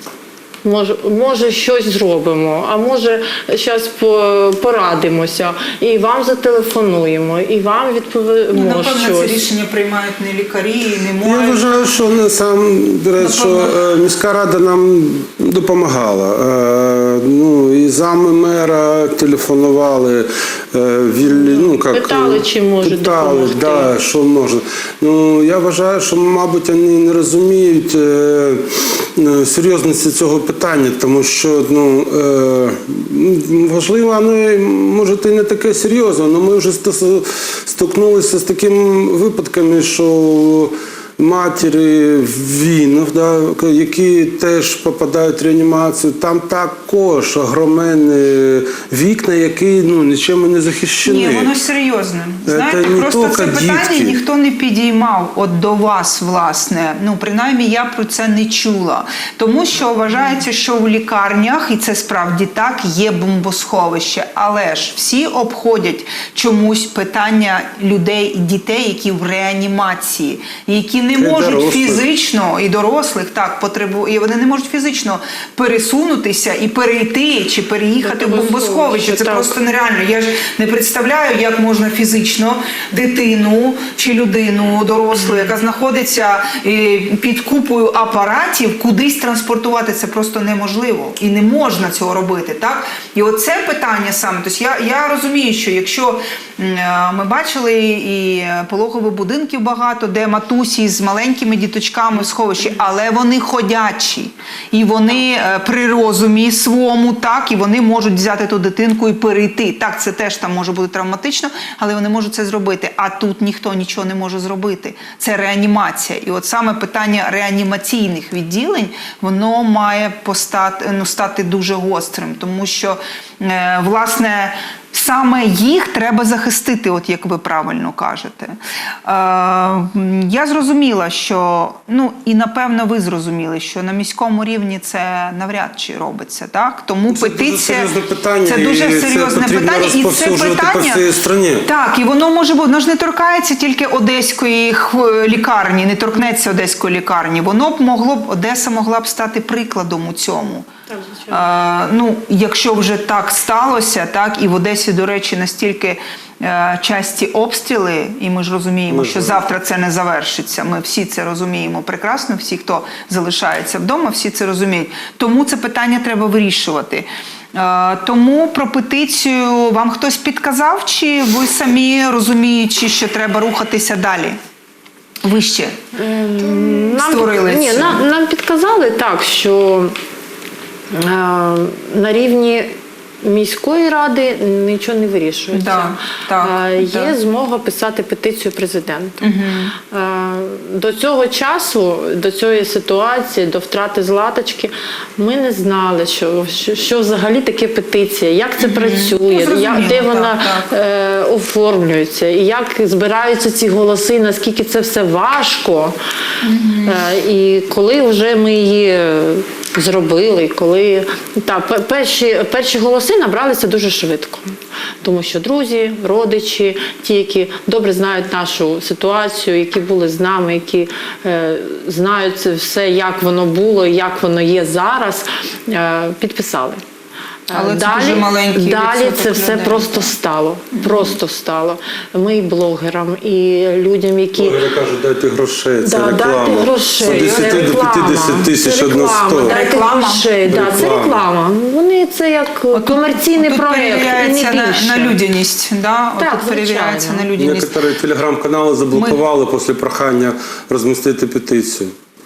може, може щось зробимо, а може зараз порадимося, і вам зателефонуємо, і вам Ну, відповімо напевно, це рішення приймають не лікарі, не можуть. Я вважаю, що не сам речі, що е, міська рада нам допомагала. Е, Ну і зами мера телефонували, е, віллі, ну як Питали, чи можуть питали, допомогти. да, що може. Ну я вважаю, що мабуть вони не розуміють серйозності цього питання, тому що ну е, важливо, ну, може і не таке серйозне, але ми вже стикнулися з такими випадками, що матері війнах, да, які теж попадають в реанімацію, там також огроменні вікна, які ну, нічим не захищені. Ні, воно серйозне. Знаєте, не просто це питання дітки. ніхто не підіймав от до вас, власне. Ну, принаймні, я про це не чула. Тому що вважається, що в лікарнях, і це справді так, є бомбосховище. Але ж всі обходять чомусь питання людей і дітей, які в реанімації, які не Це можуть дорослих. фізично і дорослих так потребують, і вони не можуть фізично пересунутися і перейти чи переїхати в бомбосховище. Це так. просто нереально. Я ж не представляю, як можна фізично дитину чи людину дорослу, яка знаходиться е, під купою апаратів, кудись транспортувати. Це просто неможливо і не можна цього робити. Так і оце питання саме. Тобто я, я розумію, що якщо ми бачили і пологових будинків багато, де матусі з маленькими діточками в сховищі, але вони ходячі і вони е, при розумі своєму, так і вони можуть взяти ту дитинку і перейти. Так, це теж там може бути травматично, але вони можуть це зробити. А тут ніхто нічого не може зробити. Це реанімація. І от саме питання реанімаційних відділень воно має постати ну, стати дуже гострим, тому що е, власне. Саме їх треба захистити, от як ви правильно кажете. Е, я зрозуміла, що ну і напевно ви зрозуміли, що на міському рівні це навряд чи робиться. Так тому Це дуже петиція серйозне питання, Це дуже серйозне потрібно питання, і це по питання страні. так, і воно може бути, воно ж не торкається тільки одеської лікарні, не торкнеться одеської лікарні. Воно б могло б Одеса могла б стати прикладом у цьому. Ну, якщо вже так сталося, так і в Одесі, до речі, настільки е, часті обстріли, і ми ж розуміємо, Ми що знаємо. завтра це не завершиться. Ми всі це розуміємо прекрасно. Всі, хто залишається вдома, всі це розуміють. Тому це питання треба вирішувати. Е, Тому про петицію вам хтось підказав, чи ви самі розуміючи, що треба рухатися далі? Вище створили ні, нам, нам підказали так, що на рівні міської ради нічого не вирішується. Да, так, Е, Є да. змога писати петицію президенту. Е, До цього часу, до цієї ситуації, до втрати златочки, ми не знали, що, що, що взагалі таке петиція, як це працює, Ну, як, де вона так. е, оформлюється, і як збираються ці голоси, наскільки це все важко. Е, і коли вже ми її е, зробили, коли та, перші, перші голоси набралися дуже швидко. Тому що друзі, родичі, ті, які добре знають нашу ситуацію, які були з нами, які е, знають все, як воно було, як воно є зараз, е, підписали. Але це дуже маленький далі це все просто стало. Просто стало. Ми і блогерам, і людям, які Блогери кажуть, дайте грошей, це Да, реклама. дайте грошей, З 10 це до 50 тисяч реклама, сто. Дайте Реклама? грошей, да, це Реклама. реклама. Вони це як комерційний Тут проєкт, і перевіряється не на, більше. на людяність. Да? Так, Тут перевіряється на людяність. Некоторі телеграм-канали заблокували після прохання розмістити петицію.